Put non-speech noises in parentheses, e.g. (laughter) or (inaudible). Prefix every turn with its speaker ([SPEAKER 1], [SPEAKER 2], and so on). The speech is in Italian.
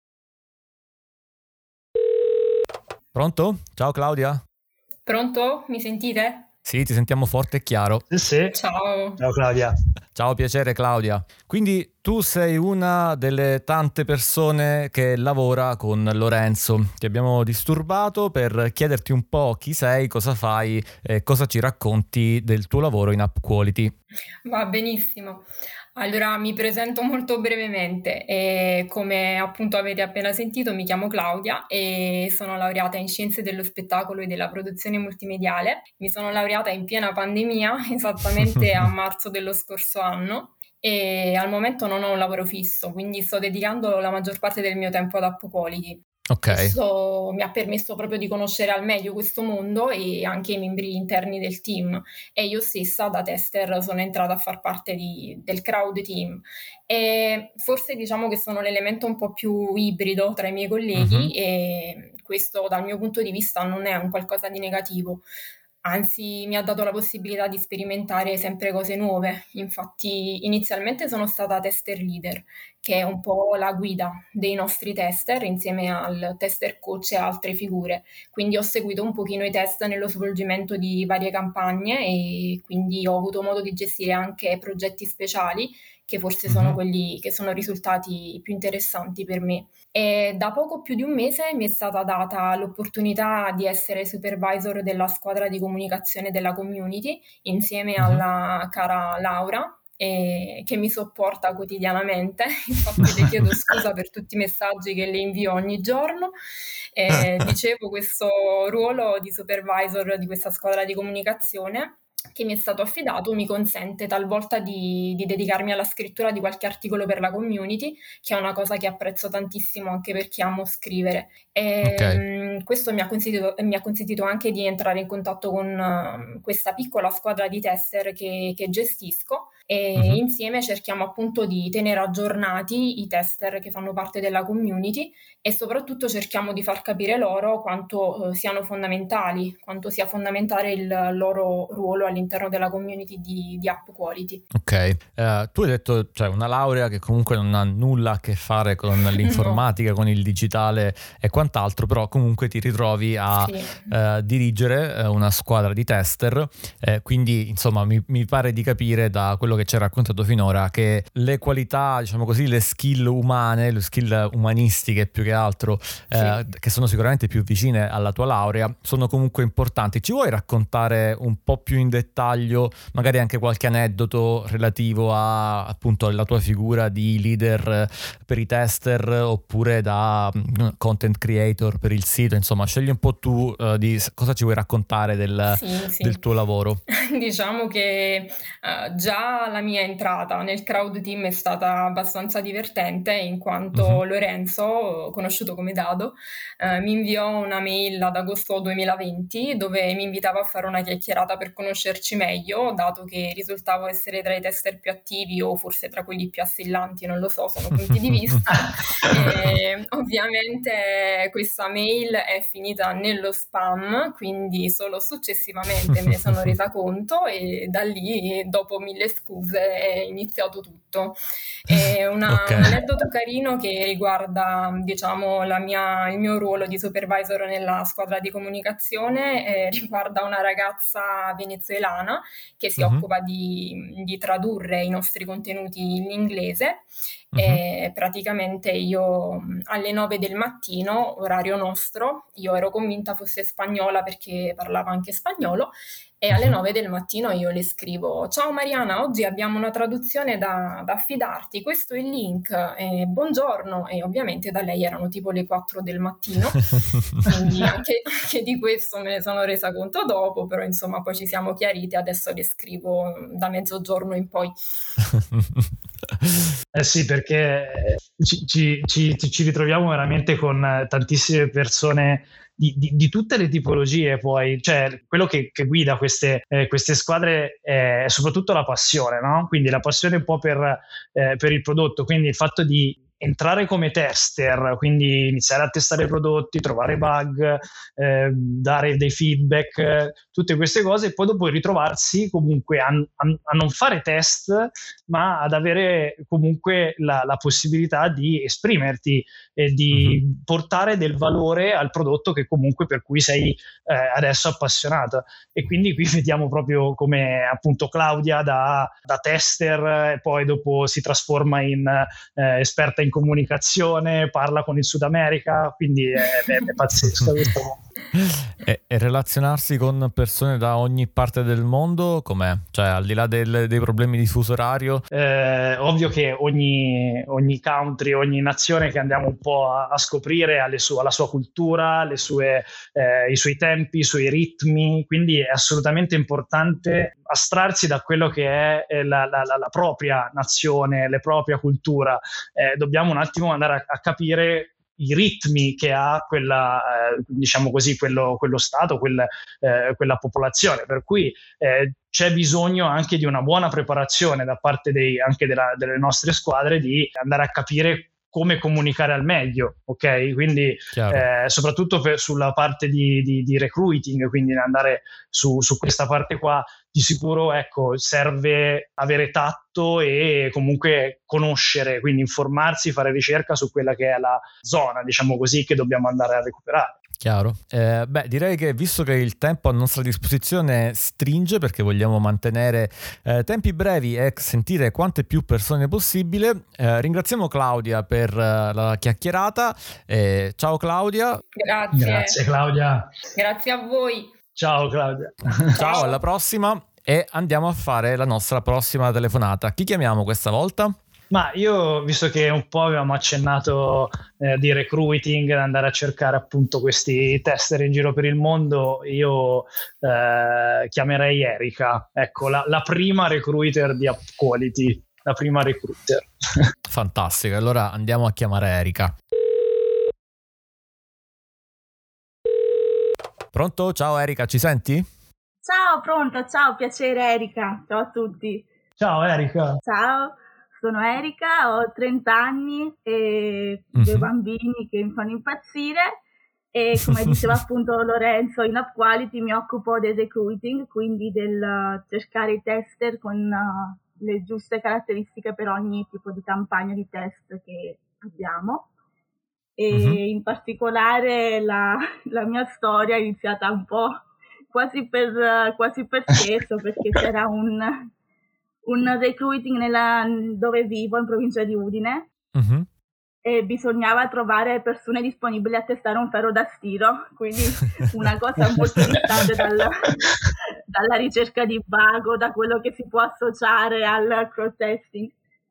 [SPEAKER 1] Pronto? Ciao Claudia.
[SPEAKER 2] Pronto? Mi sentite?
[SPEAKER 1] Sì, ti sentiamo forte e chiaro.
[SPEAKER 3] Sì, sì.
[SPEAKER 2] Ciao.
[SPEAKER 3] Ciao Claudia.
[SPEAKER 1] Ciao, piacere Claudia. Quindi tu sei una delle tante persone che lavora con Lorenzo. Ti abbiamo disturbato per chiederti un po' chi sei, cosa fai e cosa ci racconti del tuo lavoro in App Quality.
[SPEAKER 2] Va benissimo. Allora mi presento molto brevemente e come appunto avete appena sentito mi chiamo Claudia e sono laureata in Scienze dello Spettacolo e della Produzione Multimediale. Mi sono laureata in piena pandemia, (laughs) esattamente a (laughs) marzo dello scorso anno e al momento non ho un lavoro fisso, quindi sto dedicando la maggior parte del mio tempo ad App Quality.
[SPEAKER 1] Okay.
[SPEAKER 2] Questo mi ha permesso proprio di conoscere al meglio questo mondo e anche i membri interni del team e io stessa da tester sono entrata a far parte di, del crowd team e forse diciamo che sono l'elemento un po' più ibrido tra i miei colleghi uh-huh. e questo dal mio punto di vista non è un qualcosa di negativo anzi mi ha dato la possibilità di sperimentare sempre cose nuove. Infatti inizialmente sono stata tester leader, che è un po' la guida dei nostri tester insieme al tester coach e altre figure. Quindi ho seguito un pochino i test nello svolgimento di varie campagne e quindi ho avuto modo di gestire anche progetti speciali che forse sono mm-hmm. quelli che sono risultati più interessanti per me. E da poco più di un mese mi è stata data l'opportunità di essere supervisor della squadra di comunicazione della community insieme mm-hmm. alla cara Laura, che mi sopporta quotidianamente, (laughs) infatti le chiedo (laughs) scusa per tutti i messaggi che le invio ogni giorno. E (laughs) dicevo, questo ruolo di supervisor di questa squadra di comunicazione che mi è stato affidato mi consente talvolta di, di, dedicarmi alla scrittura di qualche articolo per la community, che è una cosa che apprezzo tantissimo anche perché amo scrivere. E, okay. um, questo mi ha, mi ha, consentito, anche di entrare in contatto con uh, questa piccola squadra di tester che, che gestisco e uh-huh. insieme cerchiamo appunto di tenere aggiornati i tester che fanno parte della community e soprattutto cerchiamo di far capire loro quanto eh, siano fondamentali, quanto sia fondamentale il loro ruolo all'interno della community di, di app quality.
[SPEAKER 1] Ok, uh, tu hai detto cioè, una laurea che comunque non ha nulla a che fare con (laughs) l'informatica, no. con il digitale e quant'altro, però comunque ti ritrovi a sì. uh, dirigere una squadra di tester, eh, quindi insomma mi, mi pare di capire da quello quello che ci hai raccontato finora, che le qualità, diciamo così, le skill umane, le skill umanistiche più che altro, eh, sì. che sono sicuramente più vicine alla tua laurea, sono comunque importanti. Ci vuoi raccontare un po' più in dettaglio, magari anche qualche aneddoto relativo a appunto alla tua figura di leader per i tester oppure da mm, content creator per il sito? Insomma, scegli un po' tu uh, di cosa ci vuoi raccontare del, sì, sì. del tuo lavoro. (laughs)
[SPEAKER 2] diciamo che uh, già la mia entrata nel crowd team è stata abbastanza divertente in quanto uh-huh. Lorenzo, conosciuto come Dado, eh, mi inviò una mail ad agosto 2020 dove mi invitava a fare una chiacchierata per conoscerci meglio, dato che risultavo essere tra i tester più attivi o forse tra quelli più assillanti, non lo so, sono punti di vista. (laughs) e, ovviamente questa mail è finita nello spam, quindi solo successivamente me ne sono resa conto e da lì, dopo mille scuse, scuse è iniziato tutto. È (laughs) una, okay. un aneddoto carino che riguarda diciamo, mia, il mio ruolo di supervisor nella squadra di comunicazione, eh, riguarda una ragazza venezuelana che si uh-huh. occupa di, di tradurre i nostri contenuti in inglese. Uh-huh. E praticamente io alle 9 del mattino, orario nostro, io ero convinta fosse spagnola perché parlava anche spagnolo e alle 9 del mattino io le scrivo ciao Mariana oggi abbiamo una traduzione da, da affidarti questo è il link eh, buongiorno. E ovviamente da lei erano tipo le 4 del mattino. (laughs) Quindi anche, anche, di questo me ne sono resa conto dopo però insomma poi ci siamo chiariti adesso le scrivo da mezzogiorno in poi (laughs)
[SPEAKER 3] eh sì perché ci, ci, ci, ci ritroviamo veramente con tantissime persone di, di, di, tutte le tipologie poi, cioè quello che, che guida queste, eh, queste, squadre è soprattutto la passione, no? Quindi la passione un po' per, eh, per il prodotto, quindi il fatto di entrare come tester, quindi iniziare a testare prodotti, trovare bug, eh, dare dei feedback, eh, tutte queste cose, e poi dopo ritrovarsi comunque a, a, a, non fare test, ma ad avere comunque la, la possibilità di esprimerti e di mm-hmm. portare del valore al prodotto che comunque per cui sei eh, adesso appassionato. E quindi qui (laughs) vediamo proprio come appunto Claudia da, da tester e poi dopo si trasforma in eh, esperta in comunicazione, parla con il Sud America, quindi è, è, è pazzesco. (laughs)
[SPEAKER 1] e, e, relazionarsi con persone da ogni parte del mondo com'è? Cioè al di là del, dei problemi di fuso orario?
[SPEAKER 3] Eh, ovvio che ogni, ogni, country, ogni nazione che andiamo un po' a, a scoprire ha, su- la sua cultura, sue, eh, i suoi tempi, i suoi ritmi, quindi è assolutamente importante astrarsi da quello che è la, la, la, la propria nazione, la propria cultura. Eh, dobbiamo un attimo andare a, a capire i ritmi che ha quella, eh, diciamo così, quello, quello Stato, quel, eh, quella popolazione. Per cui eh, c'è bisogno anche di una buona preparazione da parte dei, anche della, delle nostre squadre di andare a capire come comunicare al meglio, ok? Quindi eh, soprattutto per, sulla parte di, di, di, recruiting, quindi andare su, su, questa parte qua, di sicuro ecco, serve avere tatto e comunque conoscere, quindi informarsi, fare ricerca su quella che è la zona, diciamo così, che dobbiamo andare a recuperare.
[SPEAKER 1] Chiaro. Eh, beh, direi che visto che il tempo a nostra disposizione stringe perché vogliamo mantenere eh, tempi brevi e sentire quante più persone possibile, eh, ringraziamo Claudia per eh, la chiacchierata. ciao Claudia.
[SPEAKER 2] Grazie.
[SPEAKER 3] Grazie Claudia.
[SPEAKER 2] Grazie a voi.
[SPEAKER 3] Ciao Claudia.
[SPEAKER 1] Ciao, alla prossima e andiamo a fare la nostra prossima telefonata. Chi chiamiamo questa volta?
[SPEAKER 3] Ma io, visto che un po' avevamo accennato eh, di recruiting, andare a cercare appunto questi tester in giro per il mondo, io eh, chiamerei Erika, ecco, la, la prima recruiter di App Quality, la prima recruiter. (laughs)
[SPEAKER 1] Fantastico, allora andiamo a chiamare Erika. Pronto? Ciao Erika, ci senti?
[SPEAKER 4] Ciao, pronto, ciao, piacere Erika, ciao a tutti.
[SPEAKER 3] Ciao Erika.
[SPEAKER 4] Ciao, sono Erika, ho 30 anni e due uh-huh. bambini che mi fanno impazzire e come (laughs) diceva appunto Lorenzo in Up Quality mi occupo del recruiting, quindi del cercare i tester con uh, le giuste caratteristiche per ogni tipo di campagna di test che abbiamo e uh-huh. in particolare la, la, mia storia è iniziata un po' quasi per, quasi per (laughs) scherzo perché c'era un, un recruiting nella, dove vivo in provincia di Udine uh-huh. e bisognava trovare persone disponibili a testare un ferro da stiro, quindi (laughs) una cosa molto distante dal, dalla ricerca di bug da quello che si può associare al cross testing.